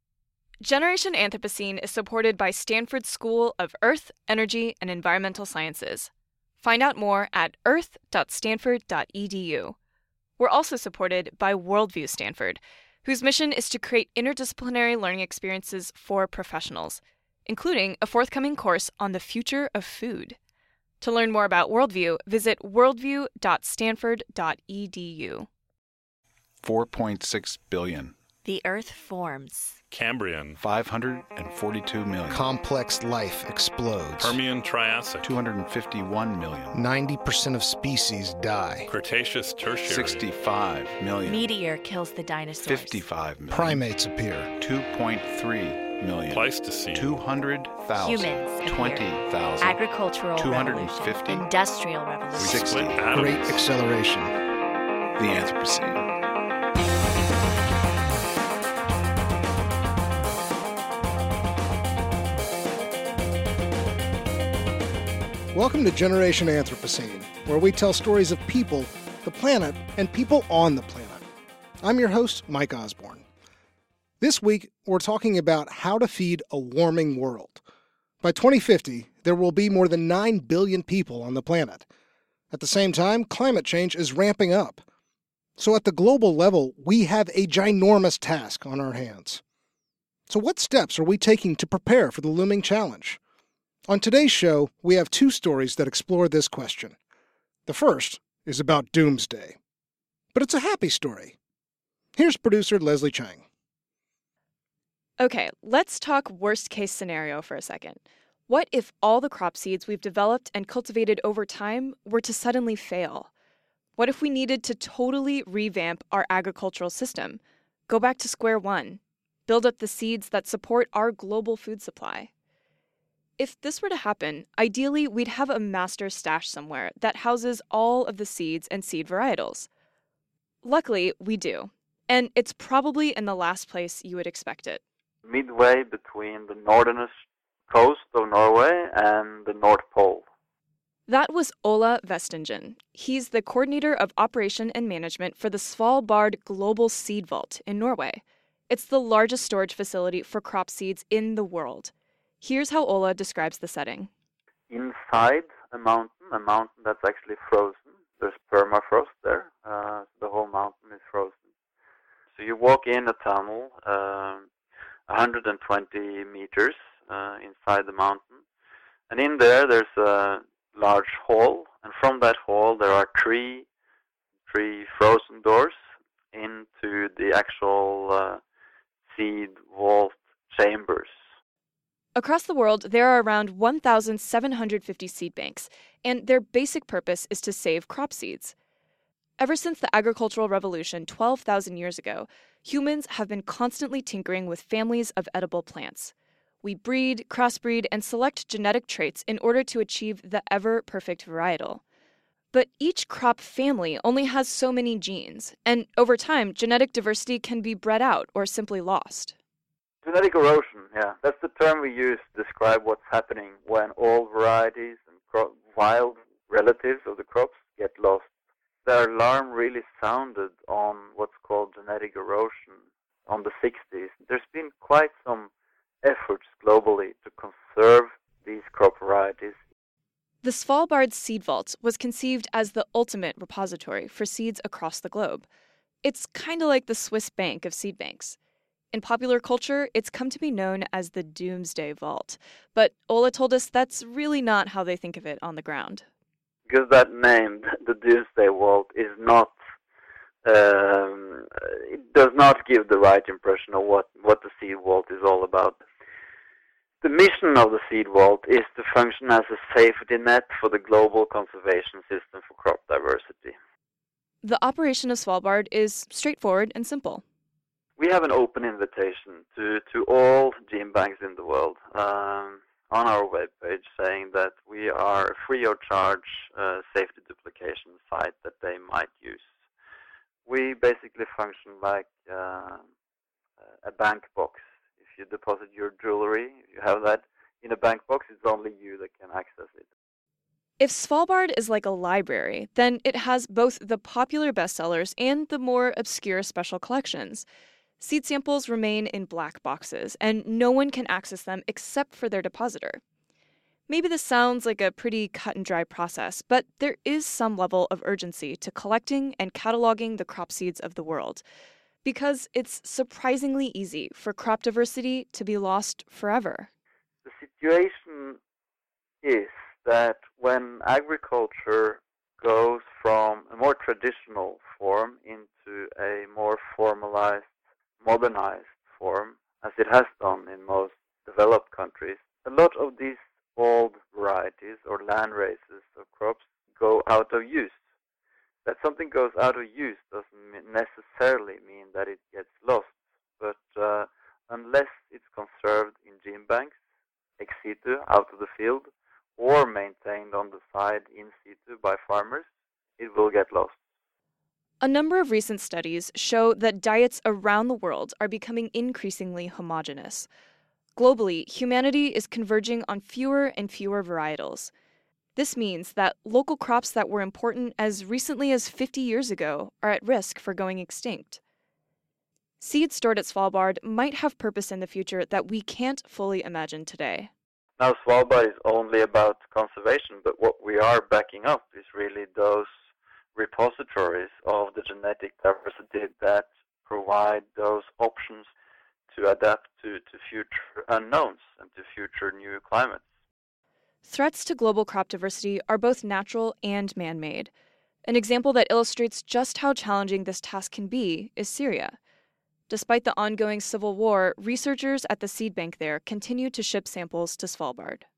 Generation Anthropocene is supported by Stanford School of Earth, Energy, and Environmental Sciences. Find out more at earth.stanford.edu. We're also supported by Worldview Stanford, whose mission is to create interdisciplinary learning experiences for professionals, including a forthcoming course on the future of food. To learn more about Worldview, visit worldview.stanford.edu. 4.6 billion. The Earth forms. Cambrian. 542 million. Complex life explodes. Permian Triassic. 251 million. 90% of species die. Cretaceous Tertiary. 65 million. Meteor kills the dinosaurs. 55 million. Primates appear. 2.3 million. Pleistocene. 200,000. Humans. 20,000. Agricultural 250. revolution. Industrial revolution. 60. Great acceleration. The Anthropocene. Welcome to Generation Anthropocene, where we tell stories of people, the planet, and people on the planet. I'm your host, Mike Osborne. This week, we're talking about how to feed a warming world. By 2050, there will be more than 9 billion people on the planet. At the same time, climate change is ramping up. So, at the global level, we have a ginormous task on our hands. So, what steps are we taking to prepare for the looming challenge? On today's show, we have two stories that explore this question. The first is about doomsday, but it's a happy story. Here's producer Leslie Chang. Okay, let's talk worst case scenario for a second. What if all the crop seeds we've developed and cultivated over time were to suddenly fail? What if we needed to totally revamp our agricultural system? Go back to square one, build up the seeds that support our global food supply. If this were to happen, ideally we'd have a master stash somewhere that houses all of the seeds and seed varietals. Luckily, we do, and it's probably in the last place you would expect it. midway between the northernest coast of Norway and the North Pole. That was Ola Westengen. He's the coordinator of operation and management for the Svalbard Global Seed Vault in Norway. It's the largest storage facility for crop seeds in the world. Here's how Ola describes the setting. Inside a mountain, a mountain that's actually frozen. There's permafrost there. Uh, the whole mountain is frozen. So you walk in a tunnel, um 120 meters uh, inside the mountain, and in there there's a large hall, and from that hall there are three three frozen doors into the actual uh, seed vault chambers. Across the world, there are around 1,750 seed banks, and their basic purpose is to save crop seeds. Ever since the agricultural revolution 12,000 years ago, humans have been constantly tinkering with families of edible plants. We breed, crossbreed, and select genetic traits in order to achieve the ever perfect varietal. But each crop family only has so many genes, and over time, genetic diversity can be bred out or simply lost. Genetic erosion, yeah, that's the term we use to describe what's happening when all varieties and cro- wild relatives of the crops get lost. The alarm really sounded on what's called genetic erosion on the 60s. There's been quite some efforts globally to conserve these crop varieties. The Svalbard Seed Vault was conceived as the ultimate repository for seeds across the globe. It's kind of like the Swiss bank of seed banks. In popular culture, it's come to be known as the Doomsday Vault. But Ola told us that's really not how they think of it on the ground. Because that name, the Doomsday Vault, is not. Um, it does not give the right impression of what, what the Seed Vault is all about. The mission of the Seed Vault is to function as a safety net for the global conservation system for crop diversity. The operation of Svalbard is straightforward and simple. We have an open invitation to, to all gene banks in the world um, on our webpage saying that we are a free of charge uh, safety duplication site that they might use. We basically function like uh, a bank box. If you deposit your jewelry, if you have that in a bank box, it's only you that can access it. If Svalbard is like a library, then it has both the popular bestsellers and the more obscure special collections. Seed samples remain in black boxes, and no one can access them except for their depositor. Maybe this sounds like a pretty cut and dry process, but there is some level of urgency to collecting and cataloging the crop seeds of the world, because it's surprisingly easy for crop diversity to be lost forever. The situation is that when agriculture goes from a more traditional form into a more formalized, modernized form, as it has done in most developed countries, a lot of these old varieties or land races of crops go out of use. That something goes out of use doesn't necessarily mean that it gets lost, but uh, unless it's conserved in gene banks, ex situ, out of the field, or maintained on the side in situ by farmers, it will get lost. A number of recent studies show that diets around the world are becoming increasingly homogenous. Globally, humanity is converging on fewer and fewer varietals. This means that local crops that were important as recently as 50 years ago are at risk for going extinct. Seeds stored at Svalbard might have purpose in the future that we can't fully imagine today. Now, Svalbard is only about conservation, but what we are backing up is really those repositories of the genetic diversity that provide those options to adapt to, to future unknowns and to future new climates. Threats to global crop diversity are both natural and man made. An example that illustrates just how challenging this task can be is Syria. Despite the ongoing civil war, researchers at the seed bank there continue to ship samples to Svalbard.